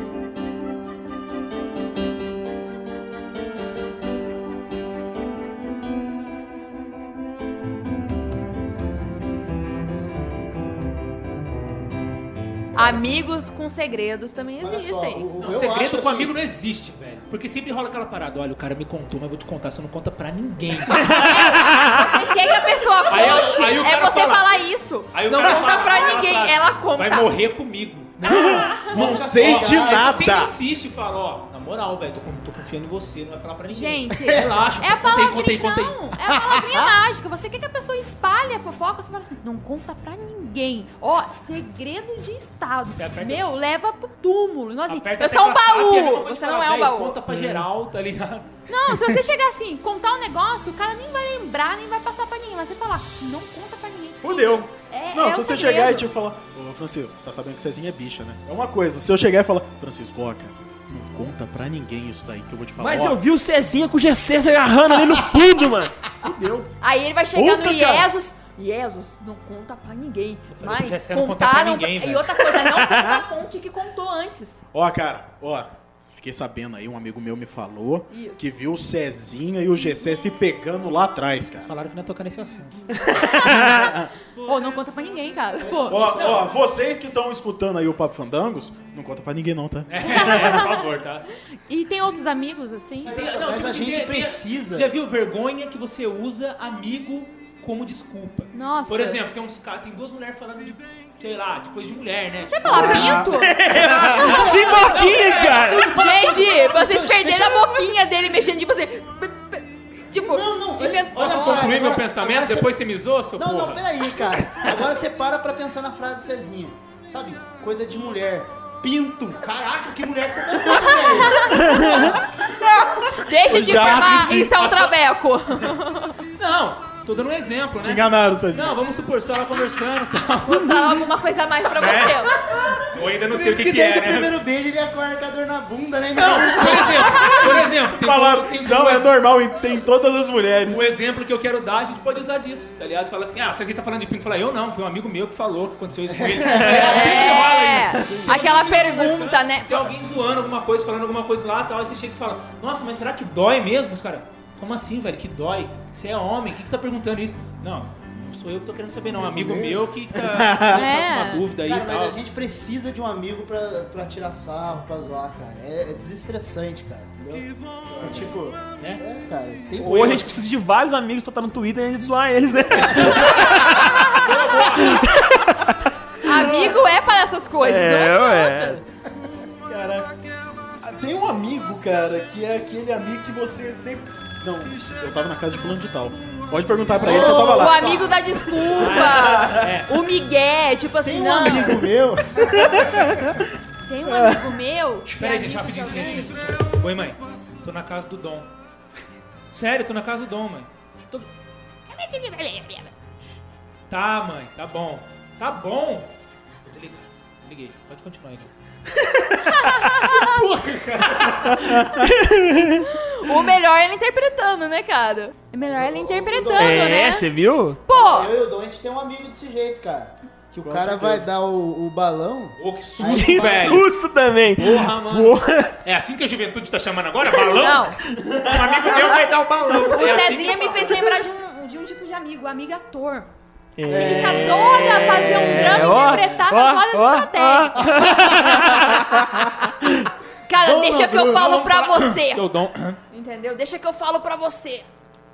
Amigos com segredos também Olha só, existem. o- o Não, meu segredo acho assim- com amigo não existe, velho. Porque sempre rola aquela parada, olha, o cara me contou, mas eu vou te contar, você não conta pra ninguém. Você quer que a pessoa conte? Aí eu- aí o é cara você fala- falar isso. Aí o não cara conta fala- pra fala ninguém, a frase, ela conta. Vai morrer comigo. Não, não sei de nada. Sempre insiste e fala, ó, na moral, velho, tô, con- tô confiando em você, não vai falar pra ninguém. Gente, relaxa, é a conta aí, palavrinha, conta aí, conta aí. não. É a palavrinha mágica. Você quer que a pessoa espalhe a fofoca? Você fala assim, não conta pra ninguém. Ó, segredo de Estado. Você aperta- Meu, leva pro túmulo. Então, assim, Aperta eu sou um a tecla A, que a baú. mesma coisa Você de não é falar, um "Véi, baú. Conta pra geral, tá ligado? Não, se você chegar assim, contar um negócio, o cara nem vai lembrar, nem vai passar pra ninguém. Mas você falar, não conta pra ninguém. Fudeu. É, Não, é se o você segredo. chegar e tipo falar, ô Francisco, tá sabendo que Cezinha é bicha, né? É uma coisa, se eu chegar e falar, Francisco, ó, cara, não conta pra ninguém isso daí que eu vou te falar. Mas ó, eu vi o Cezinha com o GC se agarrando ali no pulo, mano. fudeu. Aí ele vai chegar Puta, no cara. Iesus. Iesus, não conta pra ninguém. falei pra Mas você não contar pra contaram. ninguém, e velho. outra coisa, não conta a fonte que contou antes. Ó, cara, ó. Fiquei sabendo aí, um amigo meu me falou Isso. que viu o Cezinha e o GC se pegando lá atrás, cara. Falaram que não ia tocar nesse assunto. Ou não conta pra ninguém, cara. Pô, Ó, ó, vocês que estão escutando aí o Papo Fandangos, não conta pra ninguém não, tá? Por favor, tá? E tem outros amigos, assim? Não, Mas tipo a assim, gente tem- tem- precisa. Já viu vergonha que você usa amigo como desculpa? Nossa. Por exemplo, tem uns caras, tem duas mulheres falando de, sei lá, depois de mulher, né? Você fala pinto? Chimoquinha, cara. Gente, vocês Deixa- perderam a boquinha dele mexendo, tipo assim. Tipo, Não, não, olha- inventando. olha a frase. Concluir meu Agora- pensamento, agora você- depois você me zoa, seu Não, porra? não, peraí, cara. Agora você para pra pensar na frase do Cezinha. Sabe, coisa de mulher. Pinto. Caraca, que mulher que você tá dando, velho. Deixa de Já informar, aprendi. isso é um traveco. Não, tô dando um exemplo, Te né? enganaram, Cezinha. Não, vamos supor, você tava conversando tá? e tal. Mostrar alguma coisa a mais pra você. Ou ainda não Por sei o isso que, que, que, desde é, o né? primeiro beijo ele acorda com a dor na bunda, né, Não, irmão? por exemplo, por exemplo, tem, um- Falaram, tem não, é duas- normal, e tem todas as mulheres. um exemplo que eu quero dar, a gente pode usar disso, tá ligado? Você fala assim, ah, Cezinha tá falando de pinto, fala, eu não, foi um amigo meu que falou que aconteceu isso com ele. É, aquela pergunta, né? Tem alguém zoando alguma coisa, falando alguma coisa lá e tal, aí você chega e fala, nossa, mas será que dói mesmo? Os caras, como assim, velho? Que dói? Você é homem, o que, que você tá perguntando isso? Não, não sou eu que tô querendo saber, não. Um amigo meu que tá, tá É. com uma dúvida aí Cara, e mas tal. a gente precisa de um amigo pra, pra tirar sarro, pra zoar, cara. É, é desestressante, cara. Entendeu? Assim, tipo, é, cara, tem Ou a gente precisa de vários amigos pra estar no Twitter e a gente zoar eles, né? Amigo é para essas coisas. É, não ué. adianta. Cara, tem um amigo, cara, que é aquele amigo que você sempre Não, eu tava na casa de fulano de tal. Pode perguntar pra ele que eu tava Então, lá. O amigo dá É. desculpa. o Miguel, tipo assim, um não. meu. Tem um amigo meu. Espera aí, gente, rapidinho, silêncio, silêncio. Oi, mãe. Tô na casa do Dom. Sério, tô na casa do Dom, mãe. Tô- Tá, mãe, tá bom. Tá bom. Eu desliguei. Desliguei. Pode continuar aí. O melhor é ela interpretando, né, cara? É melhor ela interpretando, né? É, você viu? Pô! Eu e o Dom, a gente tem um amigo desse jeito, cara. Que o cara vai dar o, o balão. Ô, que susto, Aí- Que velho. susto também. Porra, mano. Porra. É assim que a juventude tá chamando agora? Balão? Não, Um amigo meu vai dar o balão. o É assim Cezinha me fez lembrar de um, de um tipo de amigo, amigo ator. É, Fica doida a fazer um drama ó, e interpretar ó, nas horas ó, estratégicas. ó. Cara, deixa que eu falo pra que você. o Dom... Entendeu? Deixa que eu falo pra você.